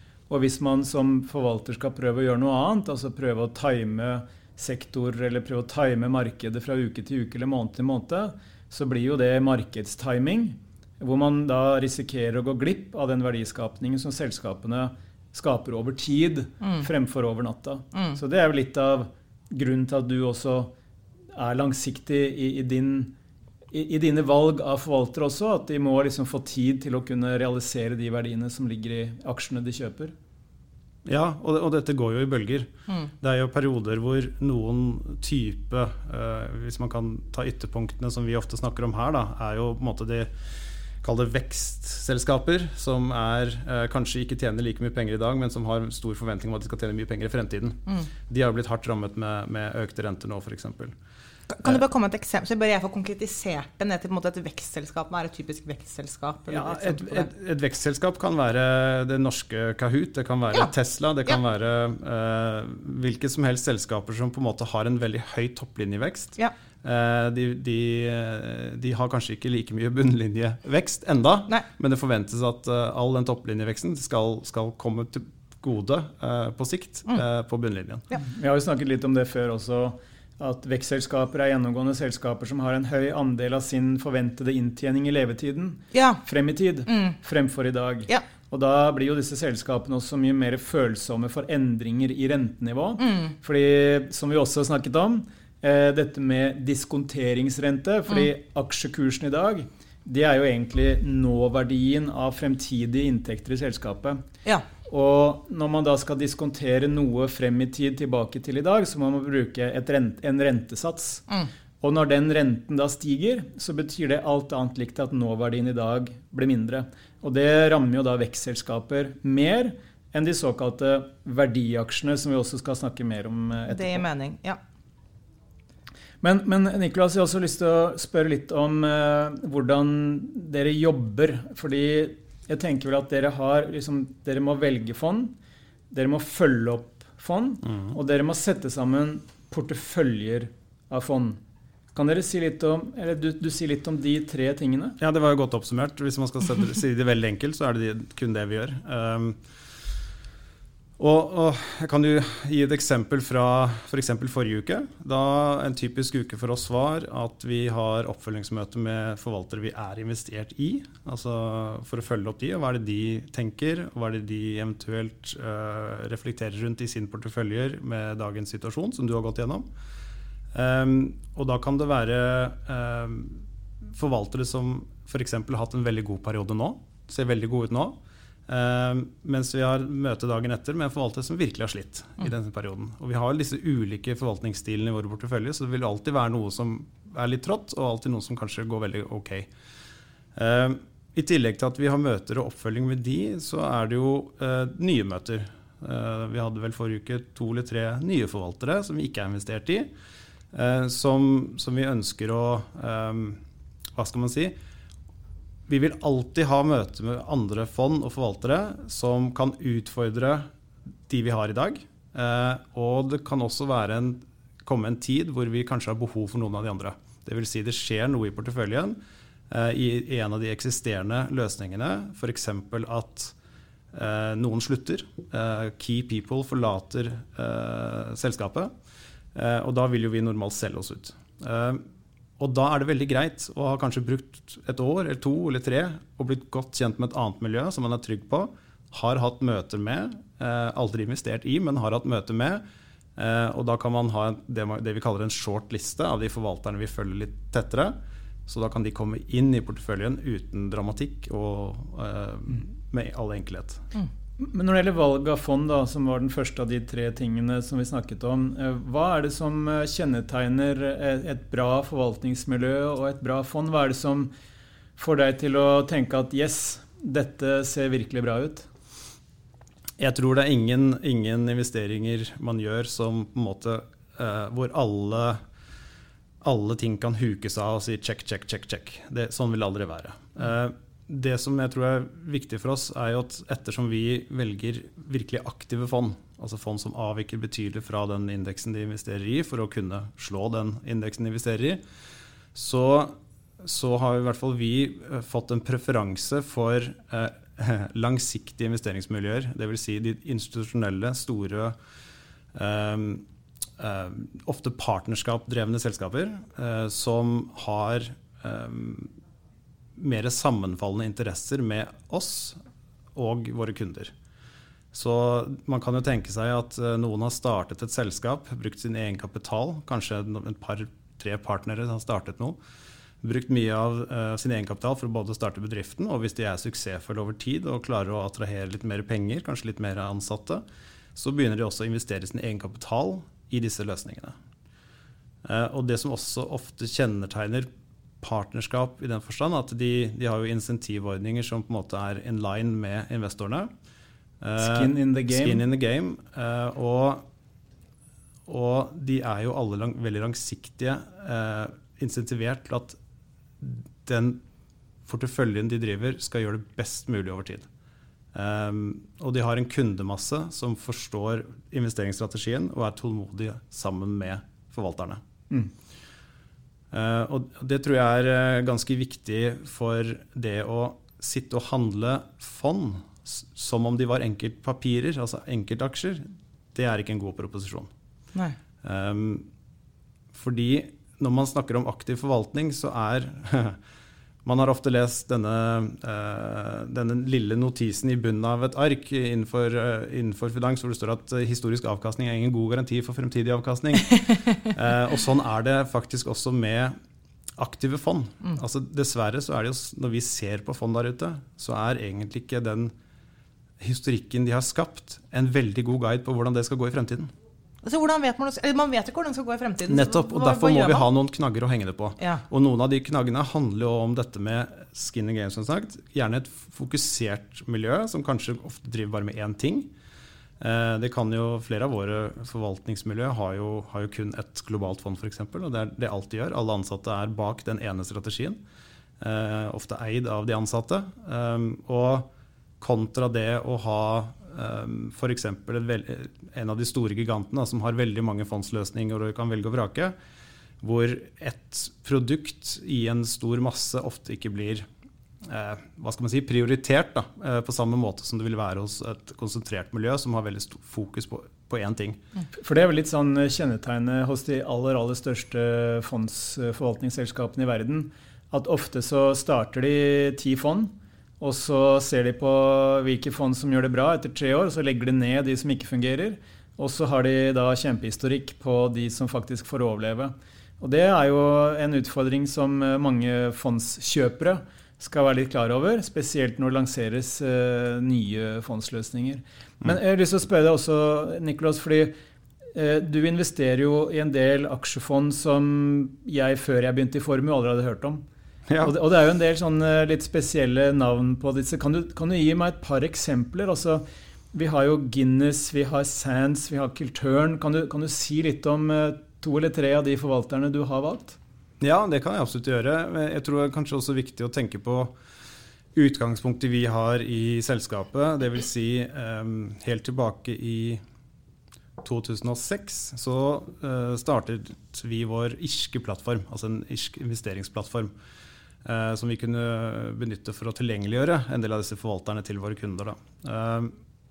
Og hvis man som forvalter skal prøve å gjøre noe annet, altså prøve å time sektorer eller prøve å time markedet fra uke til uke eller måned til måned, så blir jo det markedstiming, hvor man da risikerer å gå glipp av den verdiskapningen som selskapene skaper over tid, mm. fremfor over natta. Mm. Så det er jo litt av grunnen til at du også er langsiktig i, i, din, i, i dine valg av forvaltere også, at de må liksom få tid til å kunne realisere de verdiene som ligger i aksjene de kjøper. Ja, og, og, dette går jo i bølger. Mm. Det er jo perioder hvor noen type eh, Hvis man kan ta ytterpunktene som vi ofte snakker om her, da, er jo på en måte de Kall det vekstselskaper, som er, eh, kanskje ikke tjener like mye penger i dag, men som har stor forventning om at de skal tjene mye penger i fremtiden. Mm. De har jo blitt hardt rammet med, med økte renter nå, f.eks. Kan du bare komme med et eksempel, så bare jeg får konkretisert det ned til et vekstselskap? Hva er et typisk vekstselskap? Ja, et, et, et, vekstselskap kan være det norske Kahoot, det kan være ja. Tesla, det kan ja. være uh, hvilke som helst selskaper som på en måte har en veldig høy topplinjevekst. Ja. Uh, de, de, de, har kanskje ikke like mye bunnlinjevekst enda, Nei. men det forventes at uh, all den topplinjeveksten skal, skal komme til gode på sikt mm. på bunnlinjen. Vi har jo snakket litt om det før også at vekstselskaper er gjennomgående selskaper som har en høy andel av sin forventede inntjening i levetiden ja. frem i tid, mm. fremfor i dag. Ja. Og da blir jo disse selskapene også mye mer følsomme for endringer i rentenivå. Mm. Fordi, som vi også har snakket om, eh, dette med diskonteringsrente Fordi mm. aksjekursen i dag det er jo egentlig nåverdien av fremtidige inntekter i selskapet. Ja. Og når man da skal diskontere noe frem i tid tilbake til i dag, så må man bruke rent, en rentesats. Mm. Og når den renten da stiger, så betyr det alt annet likt at nåverdien i dag blir mindre. Og det rammer jo da vekstselskaper mer enn de såkalte verdiaksjene, som vi også skal snakke mer om eh, etterpå. Det gir mening, ja. Men, men Nicolas, jeg har også lyst til å spørre litt om eh, hvordan dere jobber. Fordi jeg tenker vel at dere har liksom, Dere må velge fond. Dere må følge opp fond. Mm. Og dere må sette sammen porteføljer av fond. Kan dere si litt om, eller du, du sier litt om de tre tingene? Ja, det var jo godt oppsummert. Hvis man skal si det veldig enkelt, så er det kun det vi gjør. Um, og, og, Jeg kan jo gi et eksempel fra f.eks. For forrige uke. Da En typisk uke for oss var at vi har oppfølgingsmøte med forvaltere vi er investert i. Altså For å følge opp de, og hva er det de tenker, og hva er det de eventuelt uh, reflekterer rundt i sin porteføljer med dagens situasjon, som du har gått gjennom. Um, og da kan det være um, forvaltere som f.eks. har hatt en veldig god periode nå, ser veldig gode ut nå Uh, mens vi har møte dagen etter med en forvalter som virkelig har slitt. i mm. denne perioden. Og Vi har disse ulike forvaltningsstilene i vår portefølje, så det vil alltid være noe som er litt trått, og alltid noe som kanskje går veldig ok. Uh, I tillegg til at vi har møter og oppfølging med de, så er det jo uh, nye møter. vi hadde vel forrige uke to eller tre nye forvaltere som vi ikke er investert i, som, som, vi ønsker å Hva skal man si? Vi vil alltid ha møte med andre fond og forvaltere som kan utfordre de vi har i dag. Eh, og det kan også en, komme en tid hvor vi kanskje har behov for noen av de andre. Dvs. Si det skjer noe i porteføljen eh, i, en av de eksisterende løsningene. F.eks. at eh, noen slutter. Key people forlater selskapet. Og da vil jo vi normalt selge oss ut. Og da er det veldig greit å ha kanskje brukt et år eller to eller tre og blitt godt kjent med et annet miljø som man er trygg på, har hatt møter med, eh, aldri investert i, men har hatt møter med. Eh, og da kan man ha det, det, vi kaller en short liste av de forvalterne vi følger litt tettere. Så da kan de komme inn i porteføljen uten dramatikk og eh, med all enkelhet. Mm. Men når det gjelder valg av fond, da, som var den første av de tre tingene som vi snakket om, eh, hva er det som eh, kjennetegner et bra forvaltningsmiljø og et bra fond? Hva er det som får deg til å tenke at yes, dette ser virkelig bra ut? Jeg tror det er ingen, ingen investeringer man gjør som på en måte eh, hvor alle alle ting kan hukes av og si check, check, check. check. Det, sånn vil det aldri være. Eh, det som jeg tror er viktig for oss, er jo at ettersom vi velger virkelig aktive fond, altså fond som avviker betydelig fra den indeksen de investerer i, for å kunne slå den indeksen de investerer i, så, så har i hvert fall vi eh, fått en preferanse for eh, langsiktige investeringsmiljøer. Dvs. Si de institusjonelle, store eh, eh, ofte partnerskapdrevne selskaper eh, som har eh, mer sammenfallende interesser med oss og våre kunder. Så man kan jo tenke seg at eh, noen har startet et selskap, brukt sin egen kapital, kanskje et par-tre partnere har startet noe. Brukt mye av uh, sin egenkapital for å både starte bedriften, og hvis de er suksessfulle over tid og klarer å attrahere litt mer penger, kanskje litt mer ansatte, så begynner de også å investere sin egenkapital i disse løsningene. Uh, og det som også ofte kjennetegner partnerskap i den forstand, at de, de, har jo insentivordninger som på en måte er in line med investorene. Eh, skin in the game. Skin in the game. Eh, og, og de er jo alle lang, veldig langsiktige, insentivert til at den porteføljen de driver, skal gjøre det best mulig over tid. Um, og de har en kundemasse som forstår investeringsstrategien og er tålmodige sammen med forvalterne. Mm. Uh, og det tror jeg er uh, ganske viktig for det å sitte og handle fond som om de var enkeltpapirer, altså enkeltaksjer. Det er ikke en god proposisjon. Um, fordi når man snakker om aktiv forvaltning, så er Man har ofte lest denne, uh, denne, lille notisen i bunnen av et ark innenfor, uh, innenfor, finans hvor det står at historisk avkastning er ingen god garanti for fremtidig avkastning. og sånn er det faktisk også med aktive fond. Mm. Altså, dessverre så er det jo, når vi ser på fond der ute, så er egentlig ikke den historikken de har skapt, en veldig god guide på hvordan det skal gå i fremtiden. Altså, vet man, man, vet ikke hvordan det skal gå i fremtiden. Nettopp, og Derfor må vi ha noen knagger å henge det på. Ja. Og Noen av de knaggene handler jo om dette med skin and games. som sagt. Gjerne et fokusert miljø som kanskje ofte driver bare med én ting. Eh, det kan jo, Flere av våre forvaltningsmiljø har jo, har jo kun ett globalt fond, f.eks. Og det er det alt de gjør. Alle ansatte er bak den ene strategien. Eh, ofte eid av de ansatte. Eh, og kontra det å ha Um, F.eks. en av de store gigantene som har veldig mange fondsløsninger og kan velge å vrake, hvor et produkt i en stor masse ofte ikke blir eh, hva skal man si, prioritert da, eh, på samme måte som det vil være hos et konsentrert miljø som har veldig fokus på, på én ting. For Det er vel litt sånn kjennetegnet hos de aller, aller største fondsforvaltningsselskapene i verden at ofte så starter de ti fond og så ser de på hvilke fond som gjør det bra etter tre år, og så legger de ned de som ikke fungerer. Og så har de da kjempehistorikk på de som faktisk får overleve. Og det er jo en utfordring som eh, mange fondskjøpere skal være litt klar over, spesielt når det lanseres uh, nye fondsløsninger. Men jeg har lyst til å spørre deg også, Nicholas, fordi uh, du investerer jo i en del aksjefond som jeg før jeg begynte i Formue aldri hadde hørt om. Ja. Og, det, og, det, er jo en del sånne litt spesielle navn på disse. Kan du, kan du gi meg et par eksempler? Altså, vi har jo Guinness, vi har Sands, vi har Kiltørn. Kan du, kan du si litt om uh, to eller tre av de forvalterne du har valgt? Ja, det kan jeg absolutt gjøre. Jeg tror det er kanskje også viktig å tenke på utgangspunktet vi har i selskapet. Dvs. Si, um, helt tilbake i 2006 så uh, startet vi vår irske plattform, altså en irsk investeringsplattform. Eh, som vi kunne benytte for å tilgjengeliggjøre en del av disse forvalterne til våre kunder. Eh,